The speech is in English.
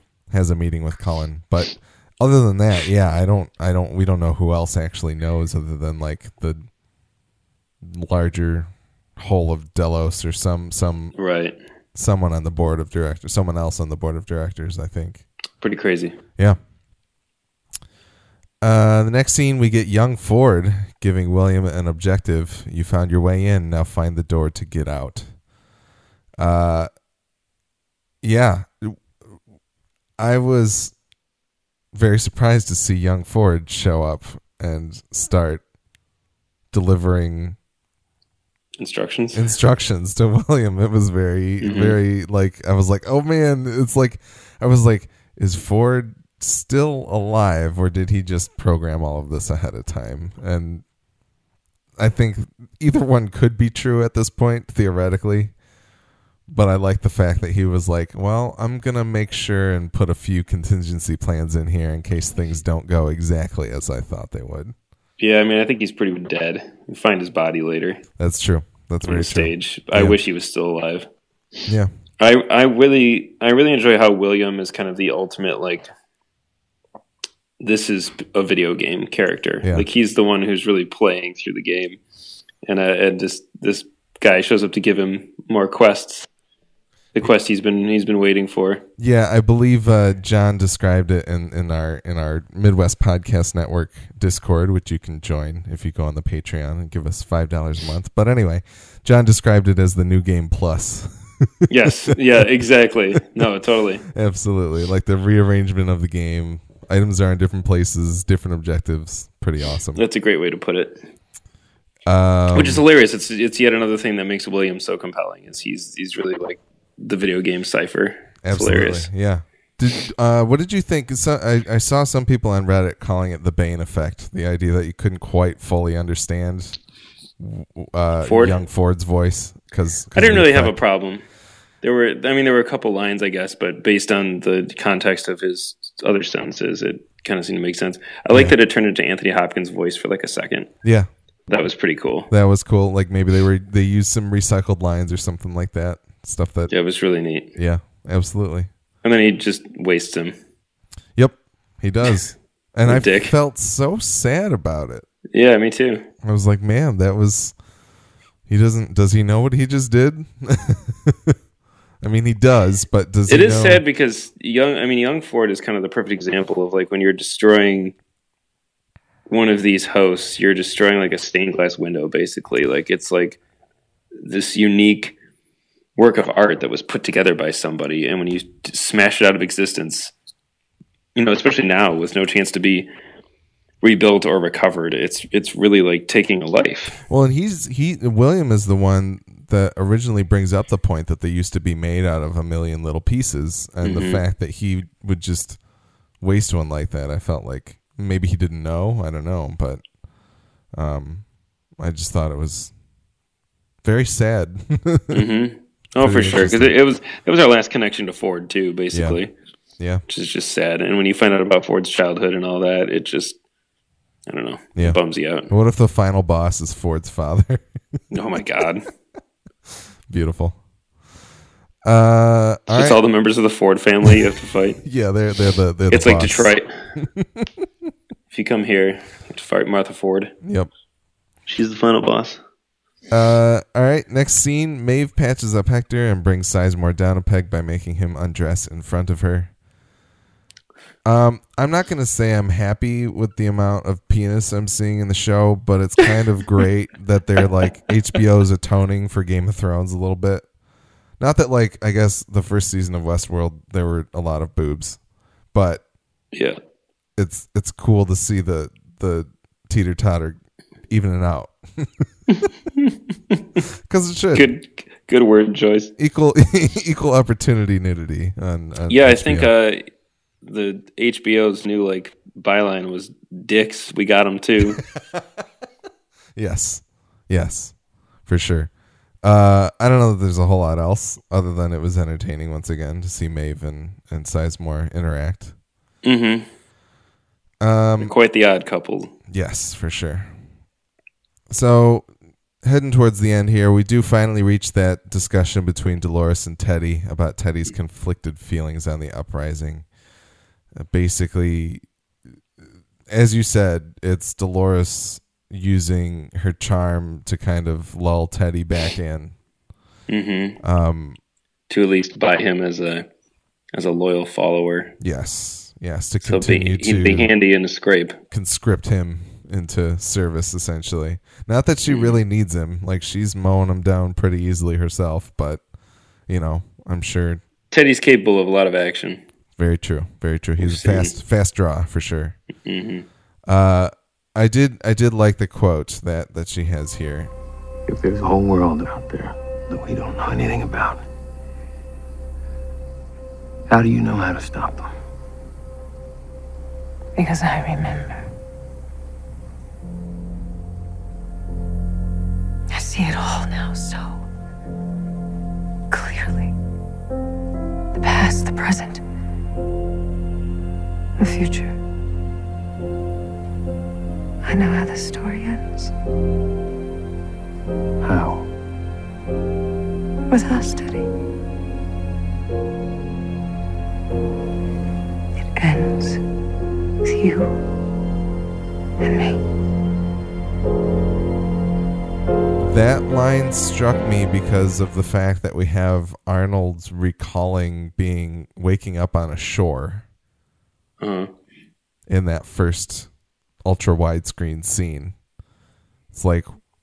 has a meeting with Cullen. But other than that, yeah, I don't, I don't, we don't know who else actually knows other than like the larger whole of Delos or some, some, Right. someone on the board of directors, someone else on the board of directors. I think. Pretty crazy. Yeah. Uh, the next scene, we get young Ford giving William an objective. You found your way in. Now find the door to get out. Uh, yeah. I was very surprised to see young Ford show up and start delivering Instructions. instructions to William. It was very, Mhm. very like I was like, oh man, it's like I was like, is Ford still alive or did he just program all of this ahead of time? And I think either one could be true at this point, theoretically. But I like the fact that he was like, well, I'm going to make sure and put a few contingency plans in here in case things don't go exactly as I thought they would. Yeah, I mean, I think he's pretty dead. We find his body later That's true. That's very the true. stage. I Yeah. wish he was still alive. Yeah. I I really I really enjoy how William is kind of the ultimate like this is a video game character. Yeah. Like he's the one who's really playing through the game, and uh, and this this guy shows up to give him more quests. The quest he's been he's been waiting for. Yeah, I believe uh, John described it in, in our in our Midwest Podcast Network Discord, which you can join if you go on the Patreon and give us five dollars a month. But anyway, John described it as the new game plus. Yes, yeah, exactly. No, totally. Absolutely, like the rearrangement of the game. Items are in different places, different objectives. Pretty awesome. That's a great way to put it. Um, Which is hilarious. It's it's yet another thing that makes William so compelling. Is he's he's really like the video game cipher. It's absolutely, hilarious. yeah. Did uh, what did you think? So, I, I saw some people on Reddit calling it the Bane effect. The idea that you couldn't quite fully understand uh, Ford? young Ford's voice because I didn't really have a problem. There were, I mean, there were a couple lines, I guess, but based on the context of his other sentences, it kind of seemed to make sense. I like that it turned into Anthony Hopkins' voice for like a second. Yeah, That was pretty cool. that was cool. Like maybe they were they used some recycled lines or something like that. stuff that Yeah, it was really neat. yeah, absolutely. And then he just wastes him. Yep, he does. And I Dick. felt so sad about it. Yeah, me too. I was like, man, that was. He doesn't. Does he know what he just did? I mean, he does, but does It is know? sad because young. I mean, young Ford is kind of the perfect example of like when you're destroying one of these hosts, you're destroying like a stained glass window, basically. Like it's like this unique work of art that was put together by somebody, and when you smash it out of existence, you know, especially now with no chance to be rebuilt or recovered, it's it's really like taking a life. Well, and he's he William is the one that originally brings up the point that they used to be made out of a million little pieces, and Mm-hmm. the fact that he would just waste one like that, I felt like maybe he didn't know. I don't know, but um, I just thought it was very sad. Oh, for sure, because it, it was it was our last connection to Ford too, basically. yeah, which is just sad. And when you find out about Ford's childhood and all that, it just, I don't know, Yeah. bums you out. what if the final boss is Ford's father? Oh my god, Beautiful. Uh, all it's right. all the members of the Ford family you have to fight. yeah, they're they're the they're It's the like boss. Detroit. if you come here, you have to fight Martha Ford. Yep. She's the final boss. Uh, all right. Next scene: Maeve patches up Hector and brings Sizemore down a peg by making him undress in front of her. Um, I'm not gonna say I'm happy with the amount of penis I'm seeing in the show, but it's kind of great that they're like HBO's atoning for Game of Thrones a little bit. Not that like I guess the first season of Westworld there were a lot of boobs, but Yeah, it's it's cool to see the the teeter totter evening out because it should good, good word choice. equal equal opportunity nudity on, on Yeah, I think uh, the HBO's new like byline was "Dicks." We got them too. yes yes for sure uh i don't know that there's a whole lot else other than it was entertaining once again to see Maeve and, and Sizemore interact mm-hmm. um Quite the odd couple. Yes, for sure. So, heading towards the end here, we do finally reach that discussion between Dolores and Teddy about Teddy's conflicted feelings on the uprising. Basically, as you said, it's Dolores using her charm to kind of lull Teddy back in. Mm-hmm. Um, To at least buy him as a as a loyal follower. yes, yes, to So be, continue he'd be handy in a scrape. conscript him into service essentially not that she really needs him like she's mowing him down pretty easily herself but you know i'm sure Teddy's capable of a lot of action. Very true very true he's a fast fast draw for sure Mm-hmm. uh i did i did like the quote that that she has here If there's a whole world out there that we don't know anything about, how do you know how to stop them? Because I remember. I see it all now so clearly. The past, the present, the future. I know how the story ends. How? With us, Teddy. It ends with you and me. That line struck me because of the fact that we have arnold's recalling being waking up on a shore Uh, in that first ultra widescreen scene. It's like,